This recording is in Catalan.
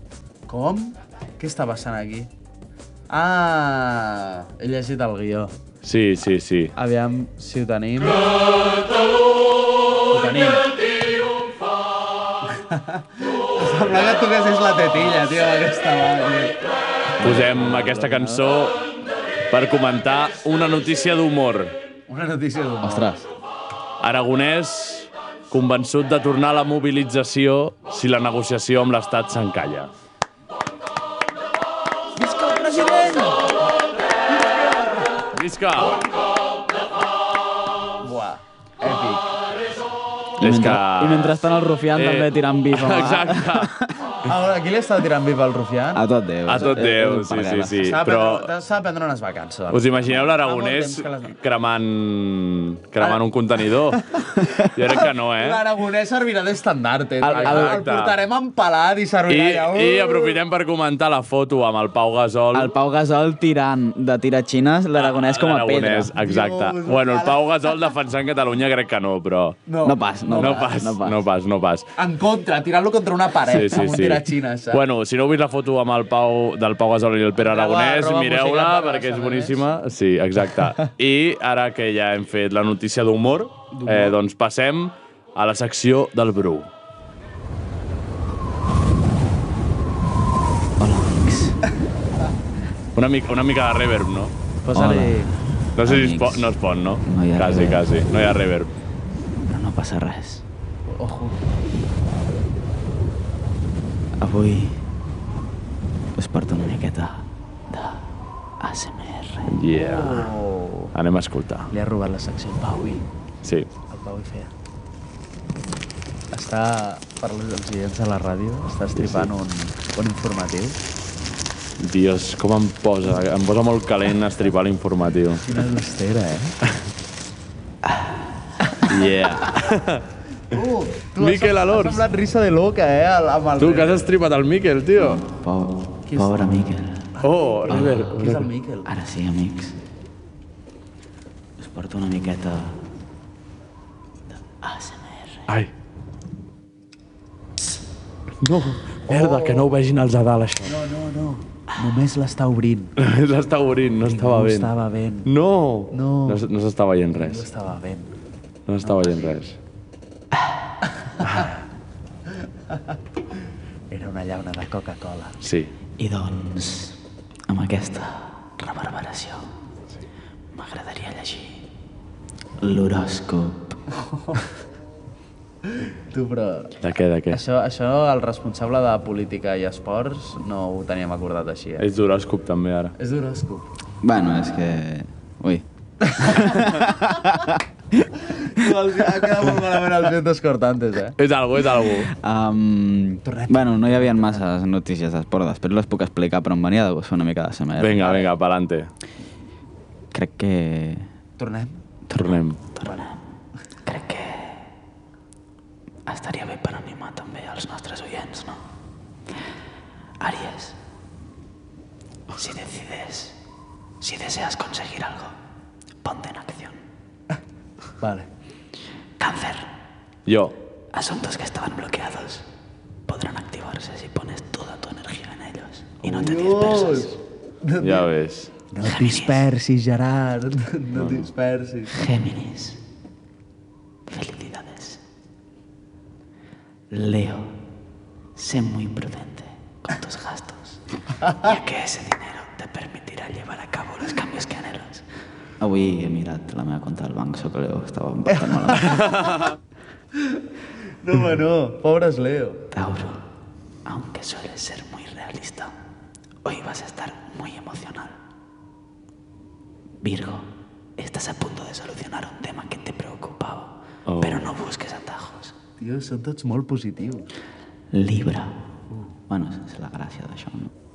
Com? Què està passant aquí? Ah, he llegit el guió. Sí, sí, sí. Aviam si ho tenim. Ho tenim. Sembla que toquessis la tetilla, tio, aquesta va, tio. Posem aquesta cançó per comentar una notícia d'humor. Una notícia d'un... Ostres. Aragonès convençut de tornar a la mobilització si la negociació amb l'Estat s'encalla. Visca el president! Visca! Buah, èpic. I, És mentre, que... Eh, I mentrestant el rufián també tirant bif. home. Exacte. A veure, aquí li està tirant viva el rufián? A tot Déu. Eh, A tot És- és Déu, un sí, sí, parguela. Ah, sí. S'ha de Però prendre- s'ha de prendre unes vacances. us imagineu l'Aragonès Fa molt temps que les- cremant, cremant un contenidor? Jo crec que no, eh? L'Aragonès servirà d'estandarte. El, el, el Exacte. portarem empalat i I, servirà ja. I aprofitem per comentar la foto amb el Pau Gasol. El Pau Gasol tirant de tiratxines, l'Aragonès com a pedra. L'Aragonès, Exacte. Dios, bueno, el ojalá. Pau Gasol defensant Catalunya crec que no, però... No. No pas, no, No pas, no pas. no pas, no pas. En contra, tirant-lo contra una paret Sí, sí, amb un sí. tiratxina, saps? Bueno, si no heu vist la foto amb el Pau, del Pau Gasol i el Pere Arroba- Aragonès, arroba mireu-la musicat per perquè és Aragonès. boníssima. Sí, exacte. I ara que ja hem fet la notícia d'humor, eh, doncs passem a la secció del Bru. Una mica, una mica de reverb, no? Posa-li- No sé si es, po Amics. no es pot, no? No hi ha quasi, reverb. quasi. No hi ha reverb. Però no passa res. Ojo. Avui us porto una miqueta de ASMR. Yeah. Oh. Anem a escoltar. Li ha robat la secció al Pau i Sí. el Pau i feia. Està, per les incidents de la ràdio, està estripant Un, un informatiu. Dios, com em posa, em posa molt calent estripar l'informatiu. Quina llustera, eh? Yeah. Uh, tu, Miquel ha- Alors. Ha semblat risa de loca, eh, al- amb el... Tu, que has estripat el Miquel, tio. Pobre, pobre Miquel. Oh, River. Qui és el Miquel? Ara sí, amics. Us porto una miqueta... Ai. No, merda, que no ho vegin els de dalt, això. No, no, no. Només l'està obrint. L'està obrint, no estava no bé. estava ben. No! No. No, s- no s'està veient No res. estava ben. No s'està veient res. Era una llauna de Coca-Cola. Sí. I doncs, amb aquesta reverberació, m'agradaria llegir l'horòscop. Tu, però... De què, de què? Això, això, el responsable de política i esports, no ho teníem acordat així, eh? És d'horòscop, també, ara. És d'horòscop. Bueno, és que... Ui, Ha quedat molt malament els dientes cortantes, eh? És algo, és algo. Um, bueno, no hi havia masses notícies d'esport, després les puc explicar, però em venia de fer una mica de semer. Vinga, vinga, pa'lante. Crec que... Tornem? Tornem. Crec que... Estaria bé per animar també els nostres oients, no? Aries, si decides, si deseas conseguir algo, ponte en acción. Vale. Cáncer, Jo. asuntos que estaban bloqueados podrán activarse si pones toda tu energía en ellos y no te dispersas. Ja ves. No et dispersis, Gerard. No et dispersis. Géminis. Felicidades. Leo, sé muy prudente con tus gastos, ya que ese dinero te permitirá llevar a cabo los cambios que anhelas. Avui he mirat la meva compte al banc, sóc Leo, estava bastant malament. No, home, no. Pobres Leo. Tauro, aunque sueles ser muy realista, hoy vas a estar muy emocional. Virgo, estás a punto de solucionar un tema que te preocupaba, pero no busques atajos. Tio, són tots molt positius. Libra. Bueno, és la gràcia d'això, no?